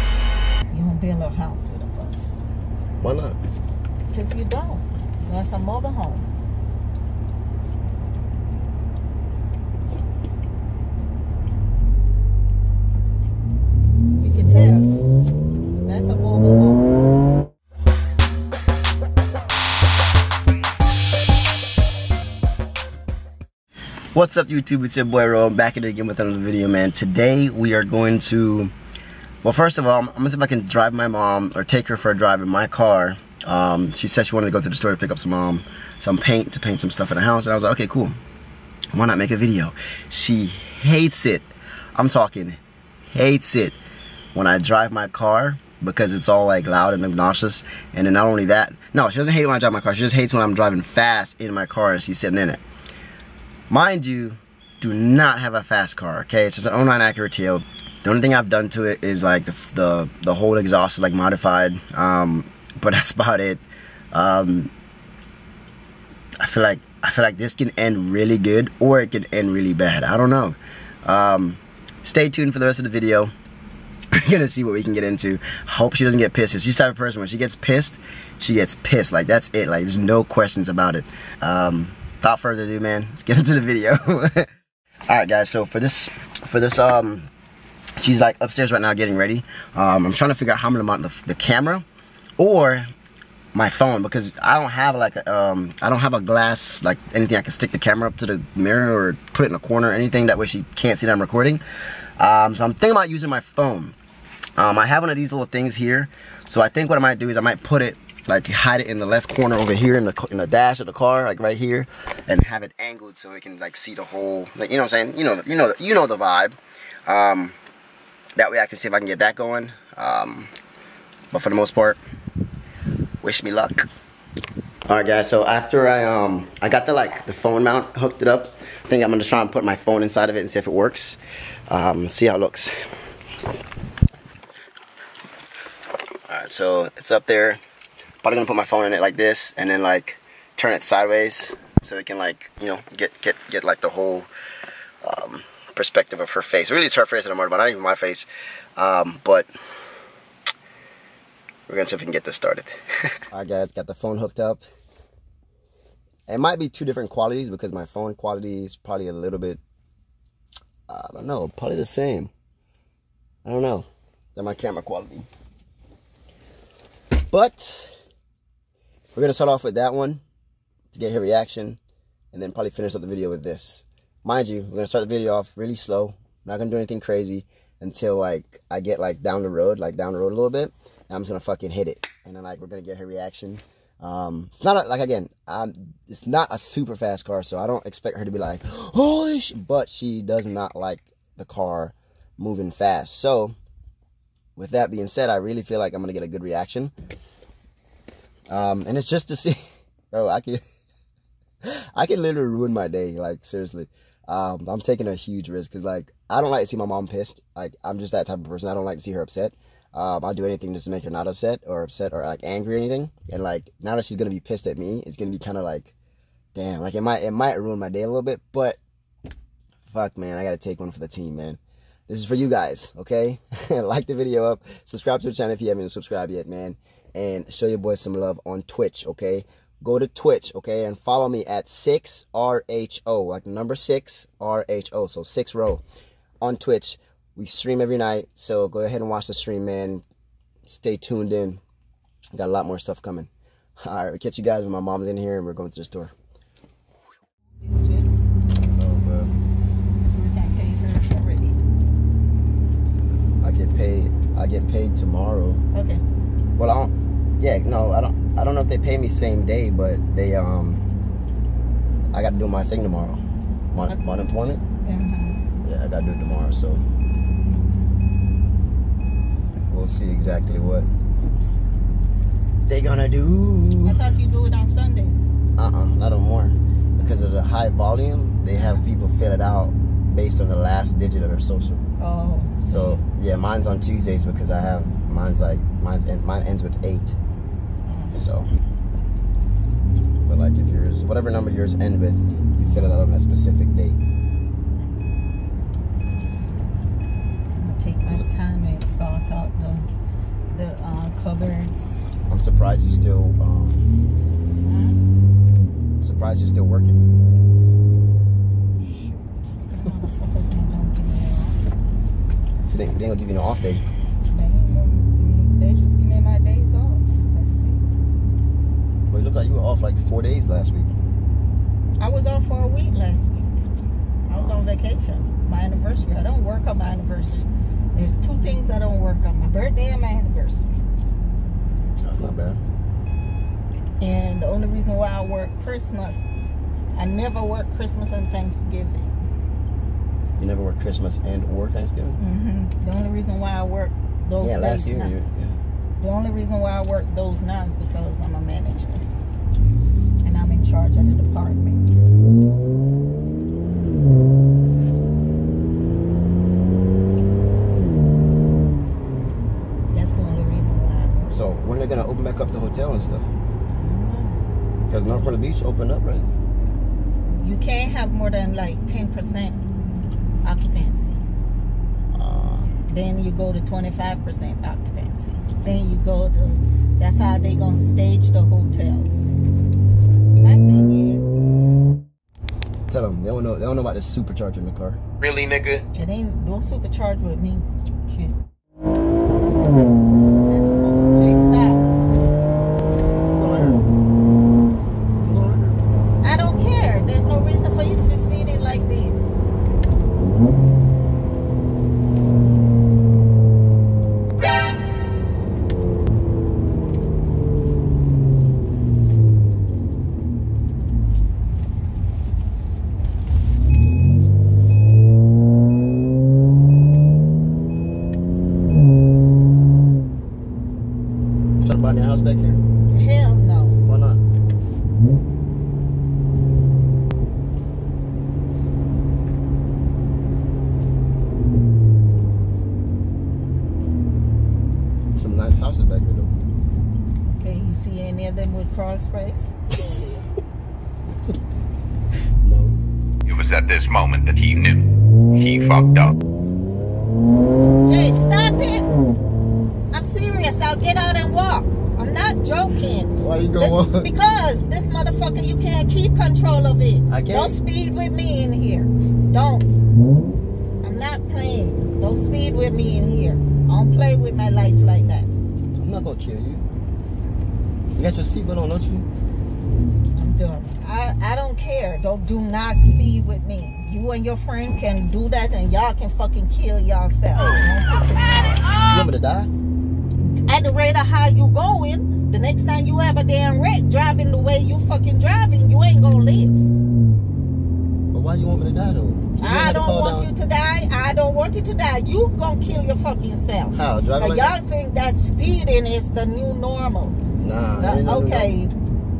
You don't build a house with a bus. Why not? Because you don't. That's a mobile home. You can tell. What's up YouTube? It's your boy Rho. I'm back at it again with another video, man. Today we are going to, well first of all, I'm gonna see if I can drive my mom or take her for a drive in my car. Um, she said she wanted to go to the store to pick up some um, some paint to paint some stuff in the house. And I was like, okay, cool. Why not make a video? She hates it. I'm talking hates it when I drive my car because it's all like loud and obnoxious. And then not only that, no, she doesn't hate when I drive my car. She just hates when I'm driving fast in my car and she's sitting in it. Mind you, do not have a fast car, okay? It's just an 09 Acura TL. The only thing I've done to it is like the, the, the whole exhaust is like modified, um, but that's about it. Um, I feel like I feel like this can end really good or it can end really bad. I don't know. Um, stay tuned for the rest of the video. We're gonna see what we can get into. Hope she doesn't get pissed. She's the type of person when she gets pissed, she gets pissed. Like that's it. Like there's no questions about it. Um, without further ado, man, let's get into the video. All right, guys. So for this, for this, um, she's like upstairs right now getting ready. Um, I'm trying to figure out how I'm gonna mount the, the camera or my phone because I don't have like a, um I don't have a glass like anything I can stick the camera up to the mirror or put it in a corner or anything that way she can't see that I'm recording. Um, so I'm thinking about using my phone. Um, I have one of these little things here. So I think what I might do is I might put it like hide it in the left corner over here in the in the dash of the car, like right here, and have it angled so it can like see the whole, like you know what I'm saying? You know, you know, you know the vibe. Um, that way I can see if I can get that going. Um, but for the most part, wish me luck. All right, guys. So after I um I got the like the phone mount hooked it up, I think I'm gonna try and put my phone inside of it and see if it works. Um, see how it looks. All right, so it's up there. Probably gonna put my phone in it like this, and then like turn it sideways so it can like you know get get get like the whole um, perspective of her face. Really, it's her face that I'm worried about, not even my face. Um, but we're gonna see if we can get this started. All right, guys, got the phone hooked up. It might be two different qualities because my phone quality is probably a little bit, I don't know, probably the same. I don't know. Than my camera quality. But we're gonna start off with that one to get her reaction, and then probably finish up the video with this. Mind you, we're gonna start the video off really slow. Not gonna do anything crazy until like I get like down the road, like down the road a little bit. And I'm just gonna fucking hit it, and then like we're gonna get her reaction. Um, it's not a, like again, um, it's not a super fast car, so I don't expect her to be like, holy sh But she does not like the car moving fast. So, with that being said, I really feel like I'm gonna get a good reaction. Um, and it's just to see, bro, I can, I can literally ruin my day. Like seriously, um, I'm taking a huge risk because like I don't like to see my mom pissed. Like I'm just that type of person. I don't like to see her upset. Um, I'll do anything just to make her not upset or upset or like angry or anything. And like now that she's gonna be pissed at me, it's gonna be kind of like, damn, like it might it might ruin my day a little bit. But fuck, man, I gotta take one for the team, man. This is for you guys, okay? like the video up, subscribe to the channel if you haven't subscribed yet, man and show your boy some love on Twitch, okay? Go to Twitch, okay, and follow me at 6RHO, like number 6 RHO, so 6 row on Twitch. We stream every night, so go ahead and watch the stream, man. Stay tuned in. Got a lot more stuff coming. All right, we'll catch you guys when my mom's in here and we're going to the store. I get paid. I get paid tomorrow. Okay. Well, I don't. Yeah, no, I don't. I don't know if they pay me same day, but they um. I got to do my thing tomorrow. My, Okay. my unemployment. Uh-huh. Yeah, I got to do it tomorrow. So we'll see exactly what they gonna do. I thought you do it on Sundays. Uh-uh, not anymore. Because of the high volume, they have people fill it out based on the last digit of their social. Oh. So yeah, mine's on Tuesdays because I have mine's like mine's in, mine ends with eight. So, but like if yours, whatever number yours end with, you fill it out on that specific date. I'm gonna take my time and sort out the the uh, cupboards. I'm surprised you still. Um, huh? Surprised you're still working. So they, they gonna give you an off day. They They just give me my days off. That's it. But it looked like you were off like four days last week. I was off for a week last week. I was on vacation. My anniversary. I don't work on my anniversary. There's two things I don't work on: my birthday and my anniversary. That's not bad. And the only reason why I work Christmas, I never work Christmas and Thanksgiving. You never work Christmas and or Thanksgiving. Mm-hmm. The only reason why I work those yeah, last year. You, yeah. The only reason why I work those nights because I'm a manager. And I'm in charge of the department. That's the only reason why. So when they're gonna open back up the hotel and stuff? Because North Florida Beach opened up, right? You can't have more than like 10% occupancy. Uh, Then you go to 25% occupancy. Then you go to, that's how they gonna stage the hotels. My thing is. tell them they don't know. They don't know about the supercharger in the car. Really, nigga? is, it ain't, don't supercharge with me. Shit. You see any them with crawl space? No. It was at this moment that he knew. He fucked up. Jay, stop it! I'm serious. I'll get out and walk. I'm not joking. Why you going This- going? because this motherfucker, you can't keep control of it. I can't. Don't speed with me in here. Don't. I'm not playing. Don't speed with me in here. I don't play with my life like that. I'm not gonna kill you. You got your seatbelt on, don't you? I'm done. I, I don't care. Don't do not speed with me. You and your friend can do that and y'all can fucking kill yourself. You want me to die? At the rate of how you going, the next time you have a damn wreck driving the way you fucking driving, you ain't gonna live. But why you want me to die though? You I don't want down- you to die. I don't want you to die. You gonna kill your fucking self. How? Driving like y'all think that speeding is the new normal. Nah. No- no- okay,